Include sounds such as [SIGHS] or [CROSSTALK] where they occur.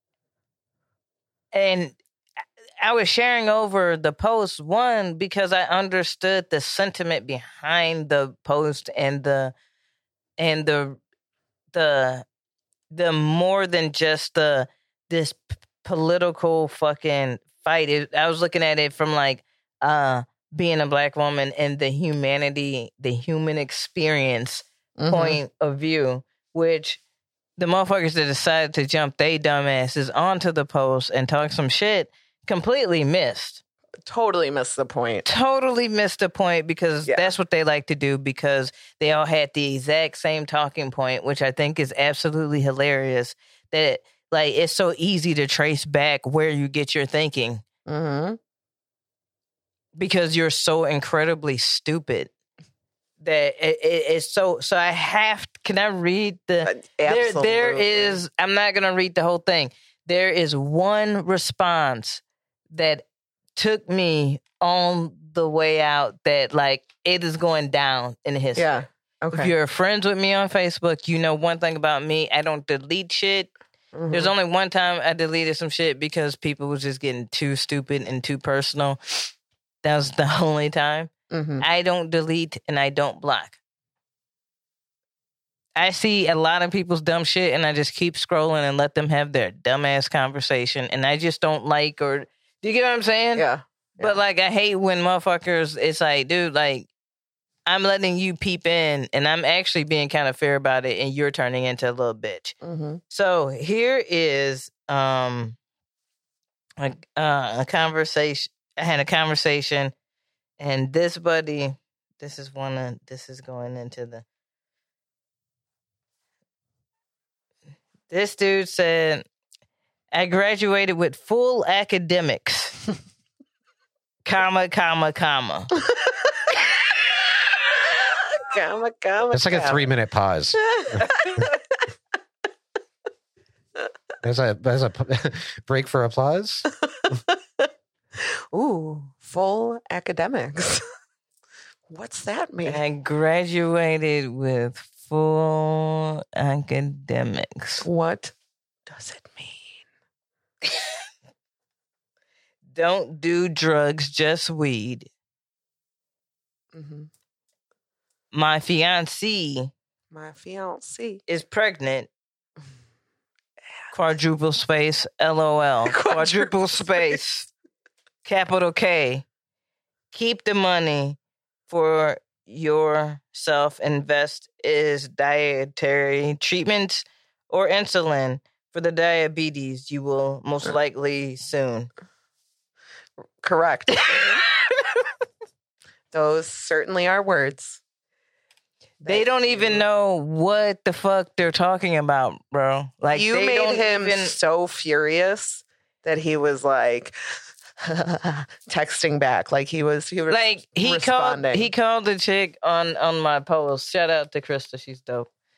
and I was sharing over the post one because I understood the sentiment behind the post and the and the the the more than just the this p- political fucking fight. It, I was looking at it from like uh being a black woman and the humanity, the human experience Mhm. point of view, which the motherfuckers that decided to jump they dumbasses onto the post and talk some shit completely missed. Totally missed the point. Totally missed the point because Yeah. that's what they like to do because they all had the exact same talking point, which I think is absolutely hilarious. That like it's so easy to trace back where you get your thinking hmm because you're so incredibly stupid that it, it, it's so so i have can i read the there there is i'm not gonna read the whole thing there is one response that took me on the way out that like it is going down in history yeah. Okay if you're friends with me on facebook you know one thing about me i don't delete shit Mhm. there's only one time I deleted some shit because people was just getting too stupid and too personal. That was the [LAUGHS] only time. Mhm. I don't delete and I don't block. I see a lot of people's dumb shit and I just keep scrolling and let them have their dumbass conversation and I just don't like or do you get what I'm saying? yeah. But like I hate when motherfuckers it's like, dude, like I'm letting you peep in, and I'm actually being kind of fair about it, and you're turning into a little bitch. Mm-hmm. So here is um a, uh, a conversation. I had a conversation, and this buddy, this is one of this is going into the. This dude said, "I graduated with full academics." [LAUGHS] comma comma comma. Gamma, gamma, It's like a three minute pause. [LAUGHS] There's a there's a [LAUGHS] break for applause. Ooh, full academics. [LAUGHS] What's that mean? I graduated with full academics. What does it mean? [LAUGHS] Don't do drugs, just weed. hmm My fiancée My fiance. is pregnant. [SIGHS] Quadruple space, LOL. [LAUGHS] Quadruple Quadruple space, capital K. Keep the money for yourself. Invest is dietary treatments or insulin for the diabetes you will most uh. likely soon. Correct. [LAUGHS] Those certainly are words. They don't even know what the fuck they're talking about, bro. Like you they made him even so furious that he was like [LAUGHS] texting back, like he was he was like he called he called the chick on on my post. Shout out to Krista, she's dope.